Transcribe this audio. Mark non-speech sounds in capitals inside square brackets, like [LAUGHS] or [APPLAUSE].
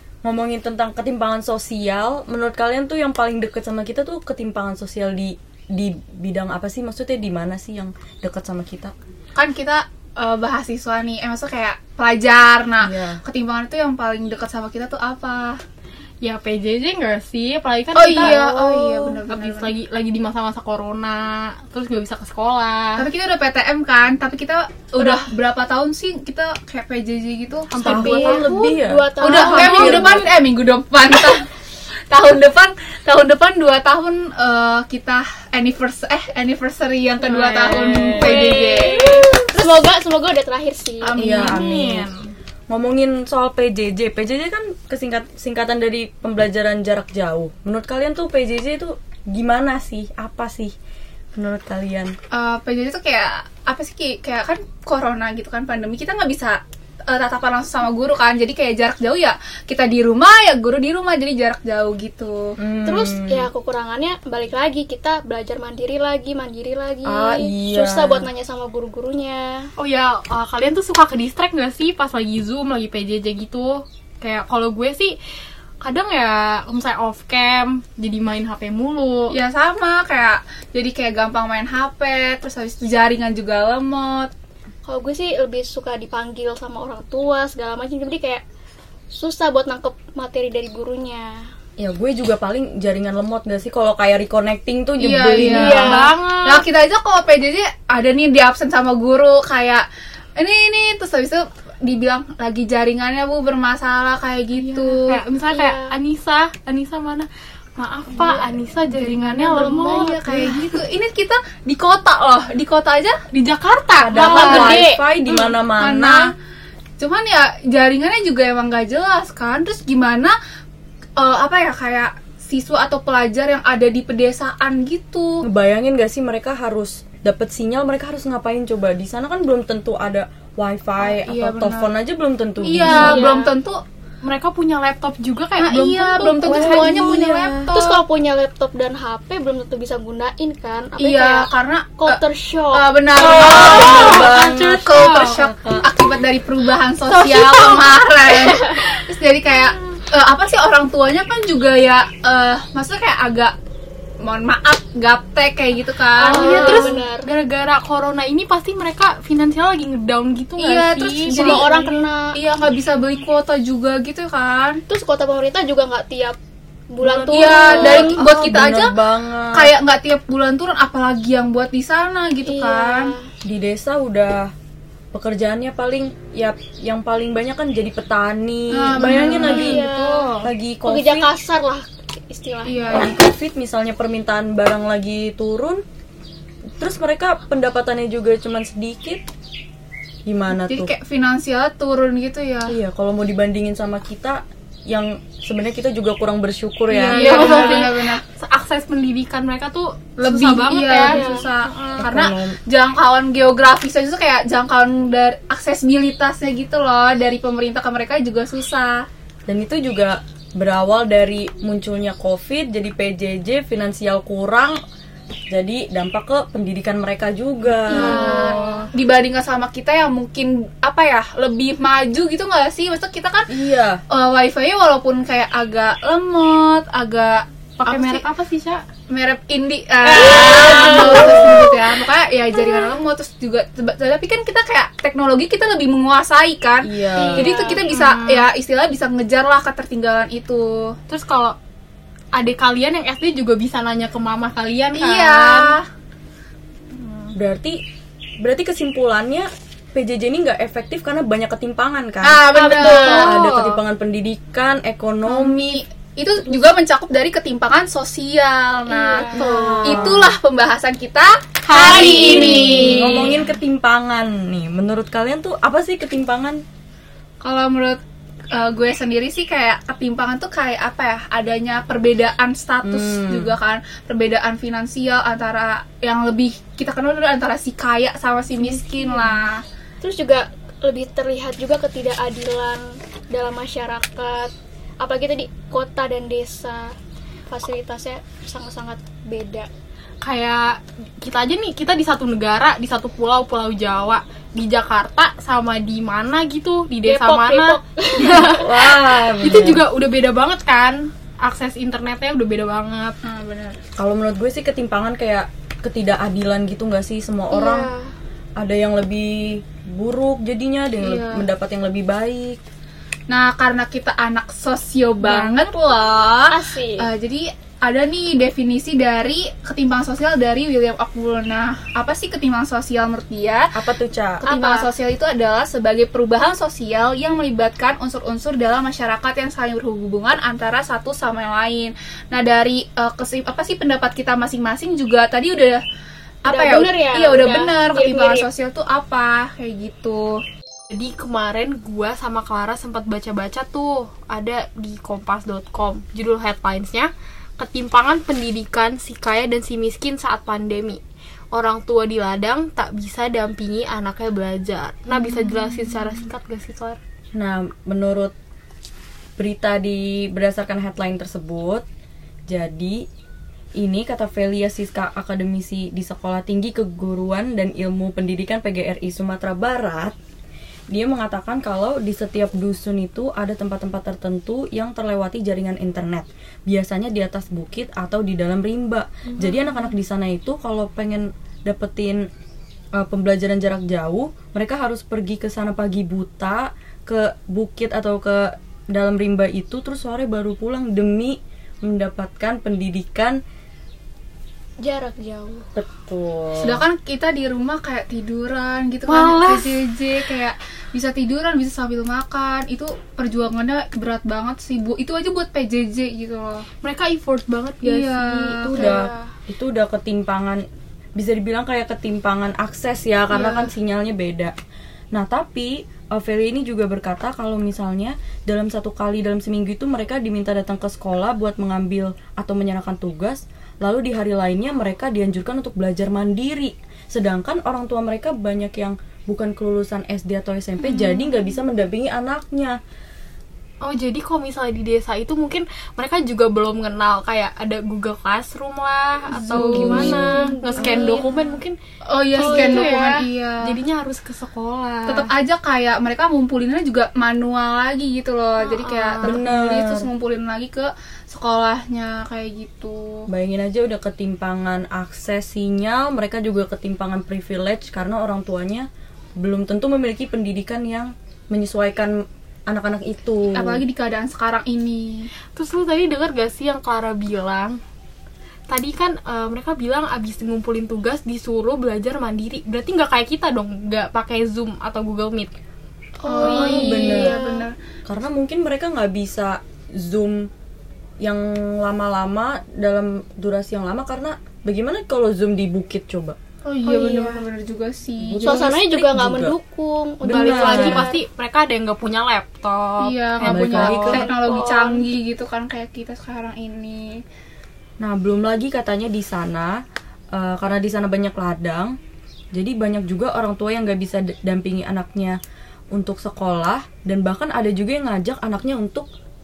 Ngomongin tentang ketimpangan sosial, menurut kalian tuh yang paling deket sama kita tuh ketimpangan sosial di di bidang apa sih? Maksudnya di mana sih yang deket sama kita? Kan kita eh, mahasiswa nih, eh maksudnya kayak pelajar. Nah, Iya. ketimpangan itu yang paling dekat sama kita tuh apa? Ya PJJ gak sih? Apalagi kan Oh kita iya, oh iya benar habis benar. lagi lagi di masa-masa corona Terus gak bisa ke sekolah Tapi kita udah PTM kan, tapi kita udah berapa tahun sih kita kayak PJJ gitu? Setahun, dua Hampir tahun lebih ya? Dua tahun Udah kayak minggu depan eh minggu depan ta- [LAUGHS] tahun depan tahun depan dua tahun eh, kita anniversary eh anniversary yang kedua Wey. tahun PJJ. Semoga semoga udah terakhir sih Amin. Iya, amin. Ngomongin soal PJJ, PJJ kan kesingkat singkatan dari pembelajaran jarak jauh. Menurut kalian tuh PJJ itu gimana sih? Apa sih menurut kalian? Eh, PJJ itu kayak apa sih kayak kan corona gitu kan pandemi kita nggak bisa eh, tatapan langsung sama guru kan jadi kayak jarak jauh ya kita di rumah ya guru di rumah jadi jarak jauh gitu Hmm. Terus ya kekurangannya balik lagi kita belajar mandiri lagi mandiri lagi Ah, iya. Susah buat nanya sama guru-gurunya Oh ya, uh, kalian tuh suka ke distract gak sih pas lagi Zoom, lagi PJJ gitu? Kayak kalau gue sih kadang ya misalnya off cam jadi main HP mulu. ya sama kayak jadi kayak gampang main HP terus habis itu jaringan juga lemot Kalau gue sih lebih suka dipanggil sama orang tua segala macam Jadi kayak susah buat nangkep materi dari gurunya Ya gue juga paling jaringan lemot gak sih kalau kayak reconnecting tuh Iya, nyebelin iya. Iya. banget. Nah kita aja kalau PJJ ada nih di absen sama guru kayak ini ini terus habis itu dibilang lagi jaringannya bu bermasalah kayak gitu. kayak misalnya kayak Iya. Anissa, Anissa mana? Maaf Pak, Anissa jaringannya belum lemot banyak. kayak gitu. Ini kita di kota loh, di kota aja di Jakarta. Gede. wifi di mana-mana. mana. Cuman ya jaringannya juga emang gak jelas kan. Terus gimana eh, apa ya kayak siswa atau pelajar yang ada di pedesaan gitu. Ngebayangin gak sih mereka harus dapet sinyal, mereka harus ngapain coba? Di sana kan belum tentu ada wifi Oh, atau iya, benar. telepon aja belum tentu. Iya, bisa. belum tentu. Mereka punya laptop juga kayak Nah, belum iya, tentu. belum tentu Oh, semuanya iya. punya laptop. Terus kalau punya laptop dan HP belum tentu bisa gunain kan Apa iya, kayak karena culture shock Ah, benar. benar banget. Culture shock akibat dari perubahan sosial kemarin. Terus jadi kayak eh, apa sih orang tuanya kan juga ya eh maksudnya kayak agak mohon maaf gaptek kayak gitu kan. Oh, Iya, Ah, terus gara-gara corona ini pasti mereka finansial lagi ngedown gitu nggak Iya, sih? terus Semua jadi orang kena Iya nggak bisa beli kuota juga gitu kan. Terus kota pemerintah juga nggak tiap bulan turun Iya dari buat Ah, kita bener aja banget. kayak nggak tiap bulan turun apalagi yang buat di sana gitu Iya. kan. di desa udah pekerjaannya paling ya yang paling banyak kan jadi petani. Ah, Bayangin bener. lagi Iya. lagi Pekerja covid, kasar lah istilahnya Iya. lagi covid misalnya permintaan barang lagi turun, terus mereka pendapatannya juga cuman sedikit. Gimana Jadi tuh? kayak finansial turun gitu ya. Iya, kalau mau dibandingin sama kita yang sebenarnya kita juga kurang bersyukur ya. Iya, Iya, benar, tapi benar, benar. akses pendidikan mereka tuh lebih susah banget iya, ya. lebih susah karena Ekonomi. jangkauan geografis aja tuh kayak jangkauan dari aksesibilitasnya gitu loh dari pemerintah ke mereka juga susah Dan itu juga berawal dari munculnya COVID, jadi PJJ, finansial kurang, jadi dampak ke pendidikan mereka juga. dibandingkan sama kita yang mungkin apa ya lebih maju gitu nggak sih maksudnya kita kan Iya, eh, wifi walaupun kayak agak lemot agak Pakai merek sih? apa sih, Sya? Merek indie [LAUGHS] ah, terus gitu ya makanya ya jaringan lemot terus juga tapi kan kita kayak teknologi kita lebih menguasai kan iya. Jadi itu kita bisa ya istilah bisa ngejar lah ketertinggalan itu. Terus kalau adik kalian yang SD juga bisa nanya ke mama kalian kan? Iya. Berarti berarti kesimpulannya PJJ ini nggak efektif karena banyak ketimpangan kan? Ah benar. Ada ketimpangan pendidikan, ekonomi. Itu juga mencakup dari ketimpangan sosial. Nah, Iya. itulah pembahasan kita hari ini. Ngomongin ketimpangan nih, menurut kalian tuh apa sih ketimpangan? Kalau menurut eh, gue sendiri sih kayak ketimpangan tuh kayak apa ya adanya perbedaan status Hmm. juga kan perbedaan finansial antara yang lebih kita kenal dulu antara si kaya sama si miskin lah Terus juga lebih terlihat juga ketidakadilan dalam masyarakat. Apalagi tadi kota dan desa fasilitasnya sangat-sangat beda. kayak kita aja nih kita di satu negara di satu pulau pulau Jawa. Di Jakarta sama di mana gitu? Di desa Depok, mana? [LAUGHS] Wah, itu juga udah beda banget kan? Akses internetnya udah beda banget. Nah benar Kalau menurut gue sih ketimpangan kayak ketidakadilan gitu nggak sih semua orang? Iya. ada yang lebih buruk jadinya ada yang Iya. le- mendapat yang lebih baik. Nah karena kita anak sosio banget loh Asik. Eh, jadi ada nih definisi dari ketimpangan sosial dari William Ockwood. Nah, apa sih ketimpangan sosial menurut dia? Apa tuh, Ca? Ketimpangan Apa? sosial itu adalah sebagai perubahan sosial yang melibatkan unsur-unsur dalam masyarakat yang saling berhubungan antara satu sama yang lain. Nah, dari eh, kesim- apa sih pendapat kita masing-masing juga tadi udah apa Udah ya? bener ya? Iya, udah, Udah bener ketimpangan mirip-mirip. sosial tuh apa kayak gitu. Jadi kemarin gua sama Clara sempat baca-baca tuh ada di kompas.com judul headlinesnya ketimpangan pendidikan si kaya dan si miskin saat pandemi. Orang tua di ladang tak bisa dampingi anaknya belajar. Nah bisa jelasin secara singkat gak sih Clara? Nah, menurut berita di berdasarkan headline tersebut, jadi ini kata Velia Siska akademisi di Sekolah Tinggi Keguruan dan Ilmu Pendidikan PGRI Sumatera Barat, dia mengatakan kalau di setiap dusun itu ada tempat-tempat tertentu yang terlewati jaringan internet. Biasanya di atas bukit atau di dalam rimba. Jadi anak-anak di sana itu kalau pengen dapetin uh, pembelajaran jarak jauh, mereka harus pergi ke sana pagi buta ke bukit atau ke dalam rimba itu terus sore baru pulang demi mendapatkan pendidikan Jarak jauh. betul. Sedangkan kita di rumah kayak tiduran gitu Malas. kan PJJ kayak bisa tiduran bisa sambil makan itu perjuangannya berat banget sih bu itu aja buat PJJ gitu loh mereka effort banget gak Iya. sih? itu udah itu udah ketimpangan bisa dibilang kayak ketimpangan akses ya karena Iya. kan sinyalnya beda. Nah tapi uh, Feli ini juga berkata kalau misalnya dalam satu kali dalam seminggu itu mereka diminta datang ke sekolah buat mengambil atau menyerahkan tugas, lalu di hari lainnya mereka dianjurkan untuk belajar mandiri. Sedangkan orang tua mereka banyak yang bukan kelulusan SD atau SMP, jadi nggak bisa mendampingi anaknya. Oh jadi kalau misalnya di desa itu mungkin mereka juga belum kenal kayak ada Google Classroom lah atau Zoom. gimana? Nge-scan dokumen mungkin. Oh iya Oh, scan itu dokumen ya. iya. Jadinya harus ke sekolah. tetap aja kayak mereka ngumpulinnya juga manual lagi gitu loh. Jadi kayak tetap nulis terus ngumpulin lagi ke sekolahnya kayak gitu. Bayangin aja udah ketimpangan akses sinyal, mereka juga ketimpangan privilege karena orang tuanya belum tentu memiliki pendidikan yang menyesuaikan anak-anak itu. apalagi di keadaan sekarang ini Terus lu tadi denger gak sih yang Clara bilang? Tadi kan eh, mereka bilang abis ngumpulin tugas disuruh belajar mandiri. Berarti nggak kayak kita dong, nggak pakai Zoom atau Google Meet. Oh, bener. iya bener Karena mungkin mereka nggak bisa zoom yang lama-lama dalam durasi yang lama karena bagaimana kalau zoom di bukit coba? Oh iya Oh, iya. bener juga sih Suasananya juga nggak mendukung. untuk Balik lagi belajar. pasti mereka ada yang nggak punya laptop. iya nggak punya ke teknologi canggih gitu kan kayak kita sekarang ini Nah, belum lagi katanya di sana eh, karena di sana banyak ladang, jadi banyak juga orang tua yang nggak bisa dampingi anaknya untuk sekolah dan bahkan ada juga yang ngajak anaknya untuk